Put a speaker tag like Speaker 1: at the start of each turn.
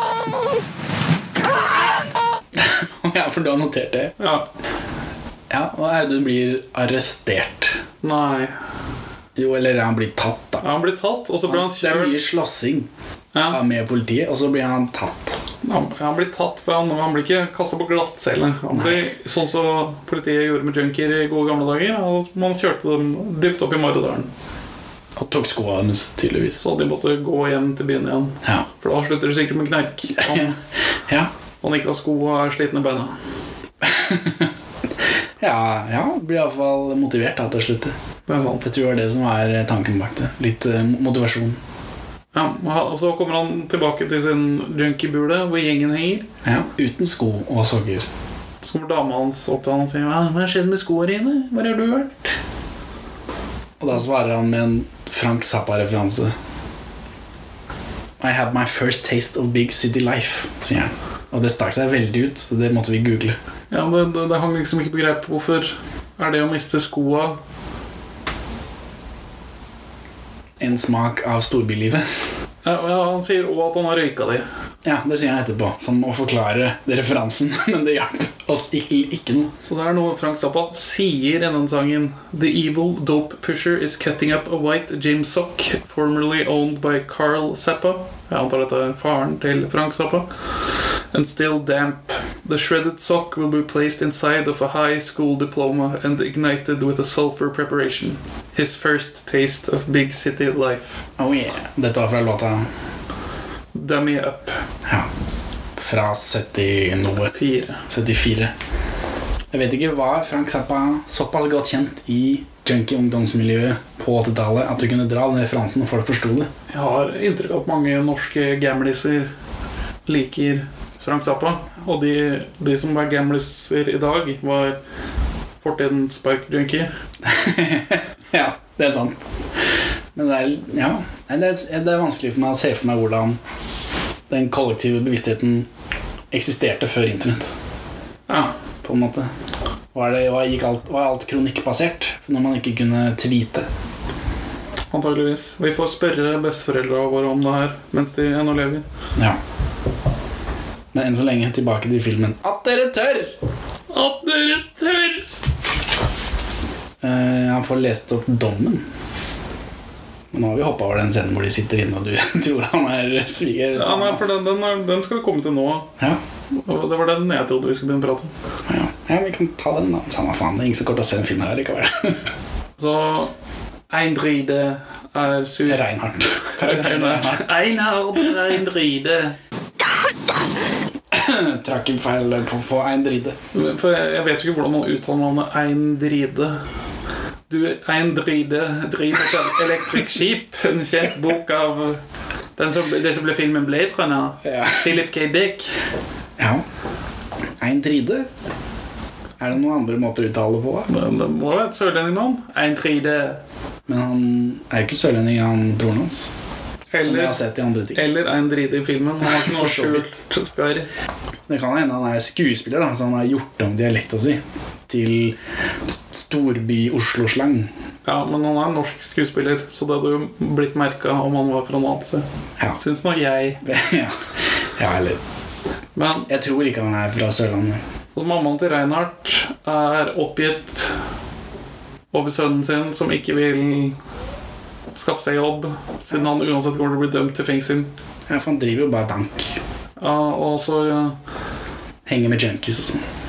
Speaker 1: Ah!
Speaker 2: Ja, for du har notert det.
Speaker 3: Ja.
Speaker 2: Ja, Og Audun blir arrestert.
Speaker 3: Nei.
Speaker 2: Jo, eller han blir tatt, da.
Speaker 3: Ja, han blir tatt, og så blir han
Speaker 2: Det er mye
Speaker 3: kjørt.
Speaker 2: slåssing
Speaker 3: Ja,
Speaker 2: med politiet, og så blir han tatt.
Speaker 3: han, han blir tatt, for han, han blir ikke kasta på glattcelle. Han blir sånn som politiet gjorde med junkier i gode gamle dager. Og man kjørte dem dypt opp i Maridalen.
Speaker 2: Og tok skoa hennes, tydeligvis.
Speaker 3: Så de måtte gå hjem til byen igjen.
Speaker 2: Ja.
Speaker 3: For da slutter det sikkert med knerk. Om
Speaker 2: Ja.
Speaker 3: man ikke har sko og er sliten i beina.
Speaker 2: ja, ja. Blir iallfall motivert da, til å slutte.
Speaker 3: Det er sant.
Speaker 2: Jeg tror det var det som var tanken bak det. Litt eh, motivasjon.
Speaker 3: Ja, og så kommer han tilbake til sin junkiebule, hvor gjengen henger.
Speaker 2: Ja, Uten sko og sokker.
Speaker 3: Så kommer dama hans opp til han og sier Hva hva har skjedd med skoene dine? Hvor har du vært?
Speaker 2: Og da svarer han med en Frank Zappa-referanse. I had my first taste of big city life, sier han. Og det stakk seg veldig ut, så det måtte vi google.
Speaker 3: Ja, men det, det, det hang liksom ikke på greip. Hvorfor er det å miste skoa
Speaker 2: En smak av storbylivet.
Speaker 3: ja, og ja, Han sier òg at han har røyka de.
Speaker 2: Ja, det sier han etterpå, som å forklare det referansen, men det hjalp oss ikke, ikke noe.
Speaker 3: Så det er noe Frank Zappa sier i den sangen. The evil dope pusher is cutting up a white gym sock formerly owned by Carl Zappa. Jeg antar dette er faren til Frank Zappa. And still damp. The shredded sock will be placed inside of a high school diploma and ignited with a sulfur preparation. His first taste of big city life.
Speaker 2: Oh yeah. Dette var fra låta
Speaker 3: Dummy up.
Speaker 2: ja, fra 70 noe.
Speaker 3: Fire.
Speaker 2: 74. Jeg vet ikke, var Frank Zappa såpass godt kjent i junkie ungdomsmiljøet på 80-tallet at du kunne dra den referansen og folk forsto det?
Speaker 3: Jeg har inntrykk av at mange norske gamliser liker Strømstappa. Og de, de som var gamliser i dag, var fortidens sparkdrinker.
Speaker 2: Ja, det er sant. Men det er, ja, nei, det er, det er vanskelig for meg å se for meg hvordan den kollektive bevisstheten eksisterte før internett.
Speaker 3: Ja.
Speaker 2: på en måte. Var, det, var, gikk alt, var alt kronikkbasert når man ikke kunne tweete?
Speaker 3: Antageligvis. Vi får spørre besteforeldra våre om det her mens de ennå lever.
Speaker 2: Ja. Men enn så lenge tilbake til filmen. Ah, At dere tør!
Speaker 3: At dere tør!
Speaker 2: Eh, han får lest opp dommen. Men nå har vi hoppa over den scenen hvor de sitter inne, og du tror han er sviger. altså.
Speaker 3: Ja, nei, for den, den, er, den skal vi komme til nå.
Speaker 2: ja.
Speaker 3: Og Det var den jeg trodde vi skulle begynne å prate om.
Speaker 2: Ja, ja, vi kan ta den, da. Samme faen, det er ingen som kommer til å se den filmen her likevel.
Speaker 3: Så Eindride er sur.
Speaker 2: Reinhardt. Karakteren Reinhardt
Speaker 3: Einhard Eindride.
Speaker 2: trakk en feil på å få en drite.
Speaker 3: For jeg, jeg vet jo ikke hvordan man uttaler navnet Eindride. Du, Eindride drives av Electric Sheep, en kjent bok av den som, det som ble filmen Blade Runner.
Speaker 2: Ja.
Speaker 3: Philip K. Dick.
Speaker 2: ja. En drite? Er det noen andre måter å uttale det på? da?
Speaker 3: Men det må være et sørlendingnavn. Eindride.
Speaker 2: Men han er jo ikke sørlending, han broren hans. Som vi har
Speaker 3: Eller,
Speaker 2: sett i andre ting.
Speaker 3: eller Eindride i filmen. Han har ikke
Speaker 2: For
Speaker 3: noe
Speaker 2: så
Speaker 3: skjult skarr.
Speaker 2: Det kan hende han er skuespiller, da, så han har gjort om dialekta si til storby-Oslo-slang.
Speaker 3: Ja, men han er en norsk skuespiller, så det hadde jo blitt merka om han var fra noe annet sted.
Speaker 2: Ja.
Speaker 3: Syns nå jeg.
Speaker 2: ja. ja, eller
Speaker 3: Men
Speaker 2: Jeg tror ikke han er fra Sørlandet.
Speaker 3: så mammaen til Reinhardt er oppgitt over sønnen sin, som ikke vil skaffe seg jobb, siden han uansett kommer til å bli dømt til fengsel.
Speaker 2: Ja, for han driver jo bare dank.
Speaker 3: Ja, og så ja,
Speaker 2: Henger med junkies og sånn.